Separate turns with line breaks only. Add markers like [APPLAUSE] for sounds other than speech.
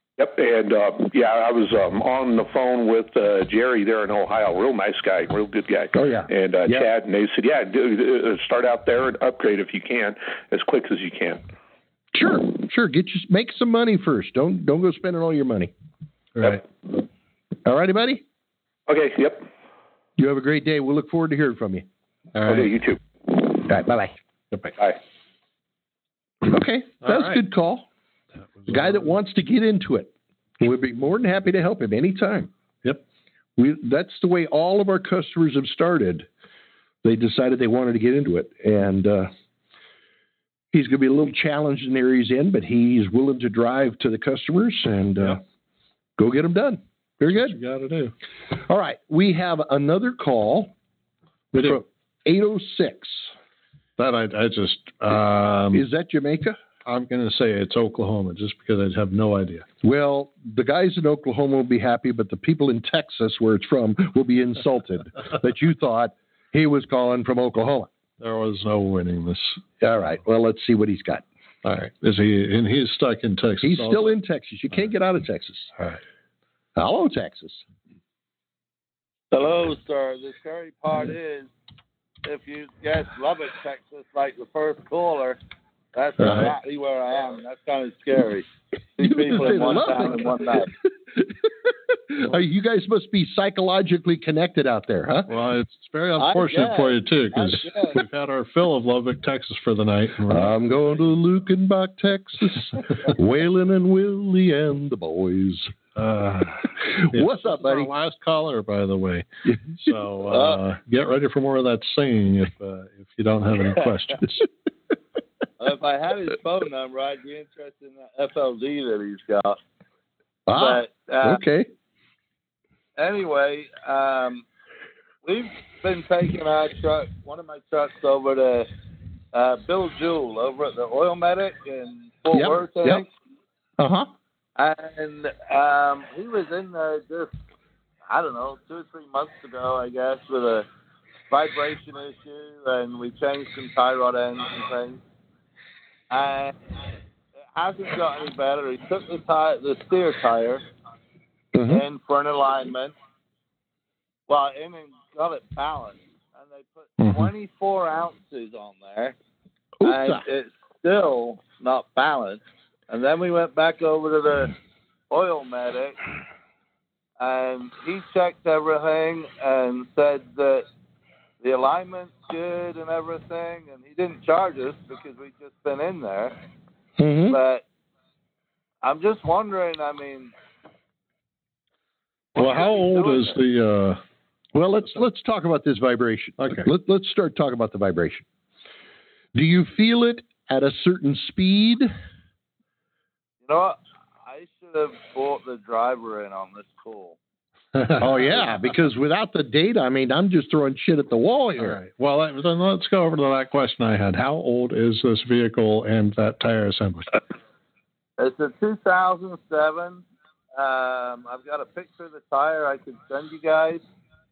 Yep, and uh, yeah, I was um, on the phone with uh, Jerry there in Ohio. Real nice guy, real good guy.
Oh, yeah.
And uh,
Yeah.
Chad, and they said, yeah, do, uh, start out there and upgrade if you can, as quick as you can.
Sure, sure. Get you make some money first. Don't don't go spending all your money.
right.
All righty, buddy.
Okay, yep.
You have a great day. We'll look forward to hearing from you.
All right.
Okay, you too.
All right, bye bye.
Bye.
Okay, that
All
was
right.
a good call.
That was
The guy
all.
that wants to get into it, we'd be more than happy to help him anytime.
Yep.
We that's the way all of our customers have started. They decided they wanted to get into it, and uh, he's going to be a little challenged in the area he's in, but he's willing to drive to the customers and uh,
Yep.
go get them done. Very good.
You got to do.
All right, we have another call. oh
We do.
from 806.
That I, I just um,
Is that Jamaica?
I'm going to say it's Oklahoma just because I have no idea.
Well, the guys in Oklahoma will be happy, but the people in Texas, where it's from, will be insulted
[LAUGHS]
that you thought he was calling from Oklahoma.
There was no winning this.
All right, well, let's see what he's got.
All right. Is he and he's stuck in Texas?
He's
also?
still in Texas. You can't get out of Texas.
All right.
Hello, Texas.
Hello, sir. The scary part is if you guess Lubbock, Texas, like the first caller, that's
Right.
exactly where I am. That's kind of scary. Two
[LAUGHS] You
people in
said
one
Lubbock.
town in
[LAUGHS]
one night.
Uh, you guys must be psychologically connected out there, huh?
Well, it's very
I
unfortunate for you too
I
because
guess.
we've had
[LAUGHS]
our fill of Lubbock, Texas for the night. and we're-
I'm going to Lukenbach,
[LAUGHS]
Texas. Waylon and Willie and the boys.
uh, yeah.
What's up, buddy?
Our last caller, by
[LAUGHS]
the way. So uh, get ready for more of that singing if uh, if you don't have any
[LAUGHS]
questions.
[LAUGHS] If I had his phone number, I'd be interested in the FLD that he's got.
Ah,
but uh,
okay.
anyway, um, we've been taking our truck, one of my trucks, over to uh, Bill Jewell over at the Oil Medic in Fort
Yep,
Worth. I
yep.
think.
Uh huh.
And um, he was in there just, I don't know, two or three months ago, I guess, with a vibration issue, and we changed some tie rod ends and things. And it hasn't got any better. He took the tire, the steer tire,
Mm-hmm.
Mm-hmm.
Mhm.
in for an alignment. Well, in and got it balanced, and they put
Mhm.
24 ounces on there, and
Oopsa.
it's still not balanced. And then we went back over to the oil medic, and he checked everything and said that the alignment's good and everything, and he didn't charge us because we'd just been in there.
Mhm.
But I'm just wondering, I mean,
well, how old is the?
uh, Well, let's let's talk about this vibration.
Okay.
Let, let's start talking about the vibration. Do you feel it at a certain
[LAUGHS]
speed?
You know what? I should have brought the driver in on this call.
Uh,
Oh yeah, because without the data, I mean, I'm just throwing shit at the wall
All
here.
right. Well, that- then let's go over to that question I had. How old is this vehicle and that tire assembly?
It's a 2007. Um, I've got a picture of the tire I can send you guys.